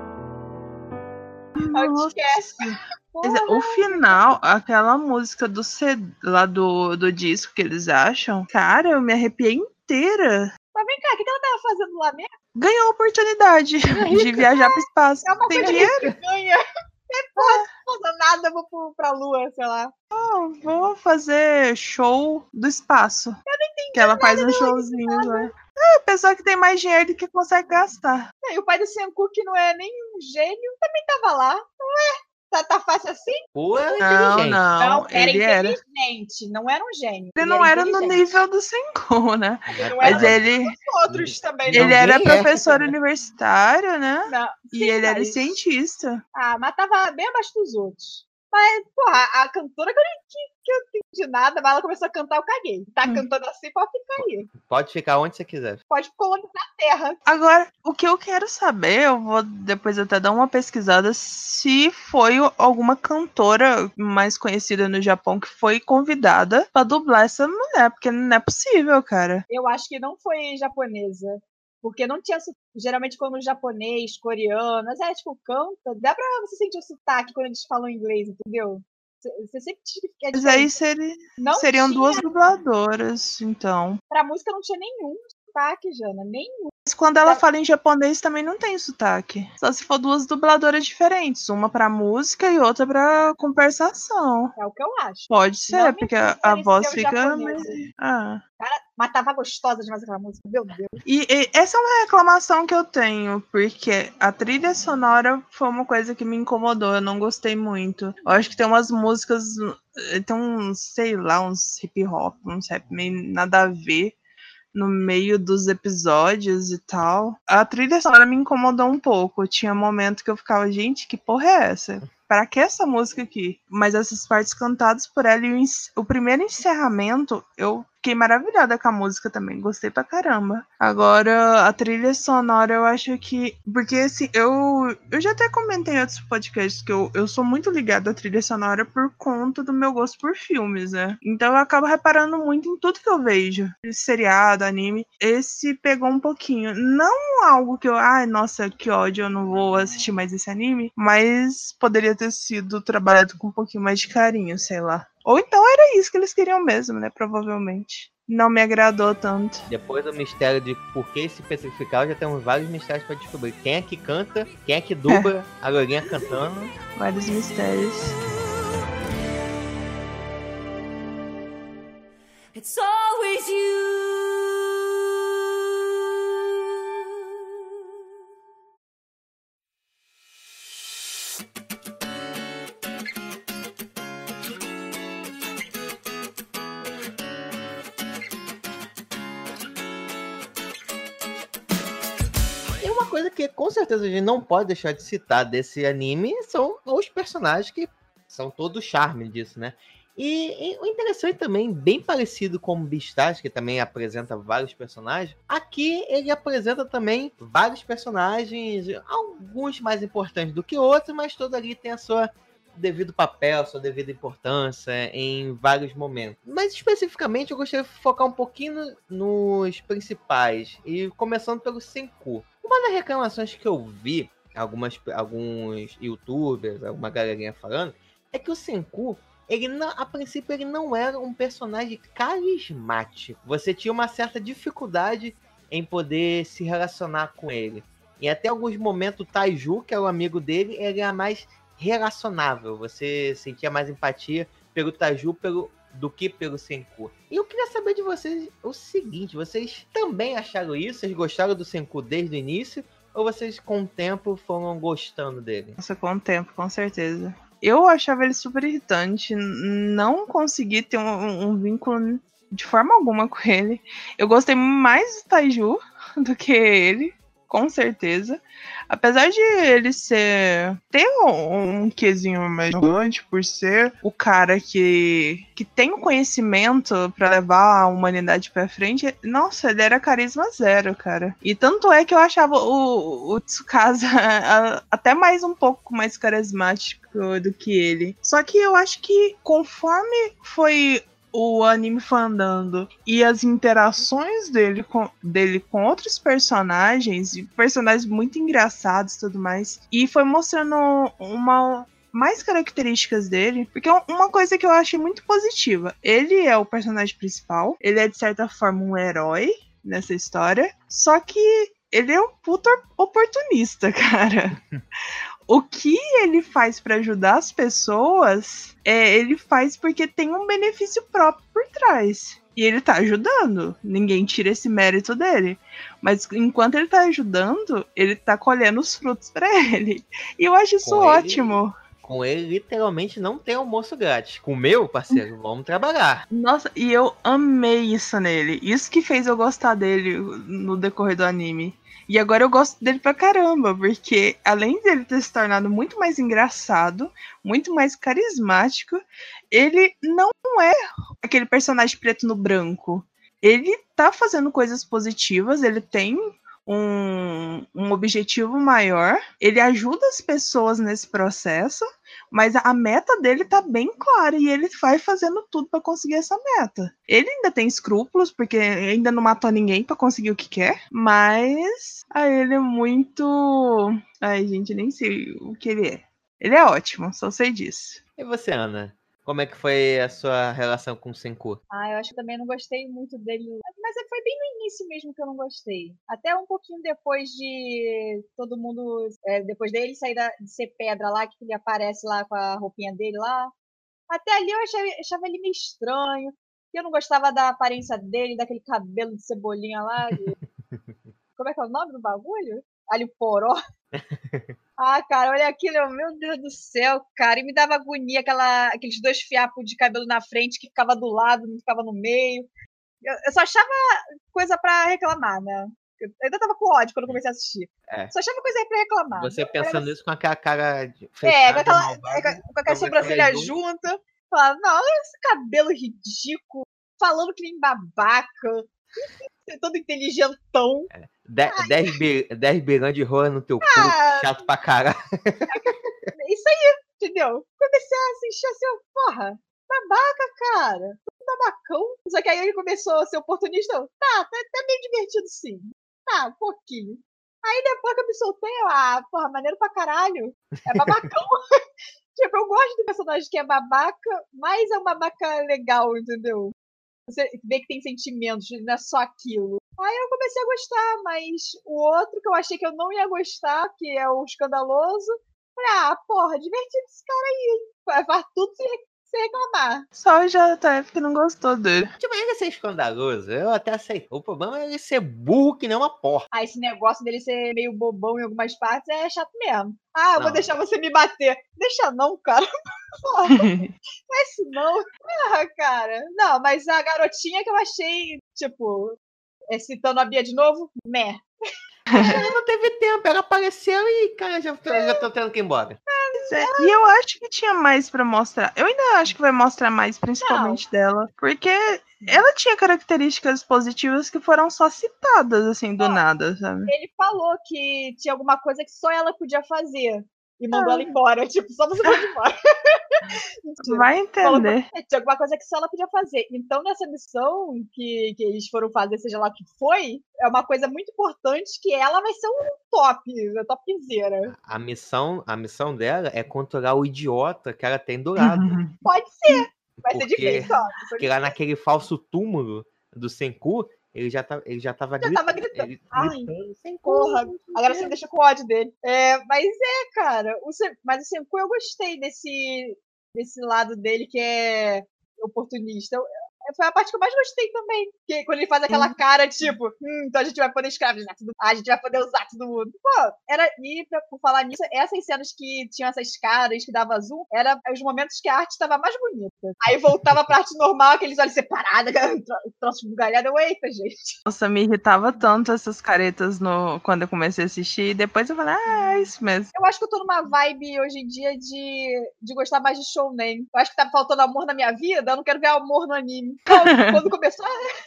Dizer, O final, aquela música do lá do, do disco que eles acham, cara, eu me arrepiei inteira. Mas vem cá, o que ela tava fazendo lá mesmo? Ganhou a oportunidade de viajar pro espaço. É uma Tem dinheiro? ganha. É, não fazer nada, eu vou pra lua, sei lá. Não, vou fazer show do espaço. Eu não entendi. Que ela faz uns showzinhos lá. É, pessoa que tem mais dinheiro do que consegue gastar. E o pai do Senku, que não é nem um gênio, também tava lá. Ué, tá, tá fácil assim? Pura Não, inteligente. não, era ele era. inteligente, não era um gênio. Ele não era no inteligente. nível do Senku, né? Não Mas era ele, outros também, não. ele era é. professor universitário, né? Não. E Sim, ele era mas- cientista. Ah, mas tava bem abaixo dos outros. Mas, porra, a cantora que eu, não entendi nada, mas ela começou a cantar, eu caguei. Tá Hum. cantando assim, pode ficar aí. Pode ficar onde você quiser. Pode colonizar a terra. Agora, o que eu quero saber, eu vou depois até dar uma pesquisada se foi alguma cantora mais conhecida no Japão que foi convidada pra dublar essa mulher, porque não é possível, cara. Eu acho que não foi japonesa. Porque não tinha. Geralmente, quando japonês, coreano, é tipo, canta, dá pra você sentir o sotaque quando eles falam inglês, entendeu? Você- sempre que Mas aí seri- não seriam tinha, duas dubladoras, então. Pra música não tinha nenhum sotaque, Jana. Nenhum. Mas quando ela fala em japonês também não tem sotaque. Só se for duas dubladoras diferentes, uma pra música e outra pra conversação. É o que eu acho. Pode ser, porque a, a voz fica. meio- Ah. Mas tava gostosa demais aquela música. Meu Deus. E, e essa é uma reclamação que eu tenho, porque a trilha sonora foi uma coisa que me incomodou, eu não gostei muito. Eu acho que tem umas músicas, tem uns, sei lá, uns hip hop, uns rap meio nada a ver no meio dos episódios e tal. A trilha sonora me incomodou um pouco. Tinha momento que eu ficava, gente, que porra é essa? Pra que essa música aqui? Mas essas partes cantadas por ela e o, o primeiro encerramento, eu fiquei maravilhada com a música também. Gostei pra caramba. Agora, a trilha sonora, eu acho que. Porque, assim, eu, eu já até comentei em outros podcasts que eu, eu sou muito ligada à trilha sonora por conta do meu gosto por filmes, né? Então eu acabo reparando muito em tudo que eu vejo. Seriado, anime. Esse pegou um pouquinho. Não algo que eu. Ai, nossa, que ódio, eu não vou assistir mais esse anime. Mas poderia ter sido trabalhado com um pouquinho mais de carinho, sei lá. Ou então era isso que eles queriam mesmo, né? Provavelmente. não me agradou tanto. Depois do mistério de por que se especificar, já temos vários mistérios pra descobrir. Quem é que canta, quem é que dubla a loirinha cantando. Vários mistérios. It's always you. Certeza a gente não pode deixar de citar desse anime são os personagens que são todo o charme disso, né? E, o interessante também, bem parecido com o Beastars, que também apresenta vários personagens, aqui ele apresenta também vários personagens, alguns mais importantes do que outros, mas todo ali tem a sua devido papel, sua devida importância em vários momentos. Mas especificamente eu gostaria de focar um pouquinho nos principais e começando pelo Senku. Uma das reclamações que eu vi algumas alguns youtubers, alguma galerinha falando, é que o Senku ele não, a princípio ele não era um personagem carismático. Você tinha uma certa dificuldade em poder se relacionar com ele. E até alguns momentos o Taiju, que é o amigo dele, ele era mais relacionável. Você sentia mais empatia pelo Taiju pelo, do que pelo Senku. E eu queria saber de vocês o seguinte: vocês também acharam isso? Vocês gostaram do Senku desde o início? Ou vocês com o tempo foram gostando dele? Nossa, com o tempo, com certeza. Eu achava ele super irritante, não consegui ter um, um vínculo de forma alguma com ele. Eu gostei mais do Taiju do que ele, com certeza. Apesar de ele ser. ter um, um quesinho mais gigante por ser o cara que, que tem o conhecimento pra levar a humanidade pra frente, nossa, ele era carisma zero, cara. E tanto é que eu achava o, o Tsukasa até mais um pouco mais carismático do que ele. Só que eu acho que conforme foi o anime andando e as interações dele com, dele com outros personagens, personagens muito engraçados e tudo mais, e foi mostrando uma mais características dele, porque é uma coisa que eu achei muito positiva, ele é o personagem principal, ele é de certa forma um herói nessa história, só que ele é um puto oportunista, cara. O que ele faz pra ajudar as pessoas, é, ele faz porque tem um benefício próprio por trás. E ele tá ajudando. Ninguém tira esse mérito dele. Mas enquanto ele tá ajudando, ele tá colhendo os frutos pra ele. E eu acho isso Com ele- ótimo. Com ele, literalmente, não tem almoço grátis. Com o meu, parceiro, vamos trabalhar. Nossa, e eu amei isso nele. Isso que fez eu gostar dele no decorrer do anime. E agora eu gosto dele pra caramba, porque além dele ter se tornado muito mais engraçado, muito mais carismático, ele não é aquele personagem preto no branco. Ele tá fazendo coisas positivas, ele tem um, um objetivo maior, ele ajuda as pessoas nesse processo, mas a meta dele tá bem clara e ele vai fazendo tudo pra conseguir essa meta. Ele ainda tem escrúpulos, porque ainda não matou ninguém pra conseguir o que quer, mas ah, ele é muito. Ai, gente, nem sei o que ele é. Ele é ótimo, só sei disso. E você, Ana? Como é que foi a sua relação com o Senku? Ah, eu acho que também não gostei muito dele. Mas é- foi bem no início mesmo que eu não gostei. Até um pouquinho depois de todo mundo. é, depois dele sair da- de ser pedra lá, que ele aparece lá com a roupinha dele lá. Até ali eu achava, achava ele meio estranho. Eu não gostava da aparência dele, daquele cabelo de cebolinha lá. de- Como é que é o nome do bagulho? Alho poró. Ah, cara, olha aquilo, eu, meu Deus do céu, cara, e me dava agonia aquela, aqueles dois fiapos de cabelo na frente que ficava do lado, não ficava no meio. Eu, eu só achava coisa pra reclamar, né? Eu ainda tava com ódio quando comecei a assistir. É. Só achava coisa aí pra reclamar. Você pensando isso com aquela cara de É, fechada, com aquela, malvada, é, com com aquela sobrancelha junta. Falava, não, olha esse cabelo ridículo, falando que nem babaca, todo inteligentão. de- 10 bi- 10 bilhões de rola no teu cu, Ah. chato pra caralho. Isso aí, entendeu? Comecei a assistir assim, porra, babaca, cara. Todo babacão. Só que aí ele começou a ser oportunista. eu, Tá, tá, tá meio divertido sim. Tá, um pouquinho. Aí depois que eu me soltei, eu, ah, porra, maneiro pra caralho. É babacão. tipo, eu gosto de personagem que é babaca, mas é um babaca legal, entendeu? Você vê que tem sentimentos, não é só aquilo. Aí eu comecei a gostar, mas o outro que eu achei que eu não ia gostar, que é o escandaloso, falei, ah, porra, divertido esse cara aí. Faz tudo sem, sem reclamar. Só o JF que não gostou dele. Tipo, ele ser escandaloso, eu até aceito. O problema é ele ser burro que nem uma porra. Ah, esse negócio dele ser meio bobão em algumas partes é chato mesmo. Ah, eu vou Não. deixar você me bater. Deixa não, cara. Porra, não isso não. Ah, cara. Não, mas a garotinha que eu achei, tipo, é, citando a Bia de novo, meh. Ela não teve tempo, ela apareceu e, cara, já, já tô tendo que ir embora. E eu acho que tinha mais pra mostrar. Eu ainda acho que vai mostrar mais, principalmente dela. Porque ela tinha características positivas que foram só citadas, assim, do Não. nada, sabe? Ele falou que tinha alguma coisa que só ela podia fazer. E mandou ela embora. Tipo, só você pode ir embora. Vai entender. É, tinha alguma coisa que só ela podia fazer. Então, nessa missão que, que eles foram fazer, seja lá o que foi, é uma coisa muito importante que ela vai ser um top, a topzera. A missão, a missão dela é controlar o idiota que ela tem do lado. Pode ser. Vai ser Porque- difícil, ó. Porque lá naquele falso túmulo do Senku, ele já, tá, ele já tava Já gritando. tava gritando. ele Ai, gritando. Porra, agora você me deixa com ódio dele. É, mas é, cara. O, mas o Senku eu gostei desse, desse lado dele que é oportunista. Eu- foi a parte que eu mais gostei também. Que quando ele faz aquela cara, tipo, hum, então a gente vai poder escravizar tudo. Ah, a gente vai poder usar todo mundo. Pô, era. E pra, por falar nisso, essas cenas que tinham essas caras que dava zoom, era os momentos que a arte estava mais bonita. Aí voltava pra arte normal, aqueles olhos separados, tro- troço bugalhado. Eu, Eita, gente. Nossa, me irritava tanto essas caretas no... quando eu comecei a assistir. E depois eu falei, ah, é isso mesmo. Eu acho que eu tô numa vibe hoje em dia de, de gostar mais de shounen. Eu acho que tá faltando amor na minha vida, eu não quero ver amor no anime. Então, quando começou,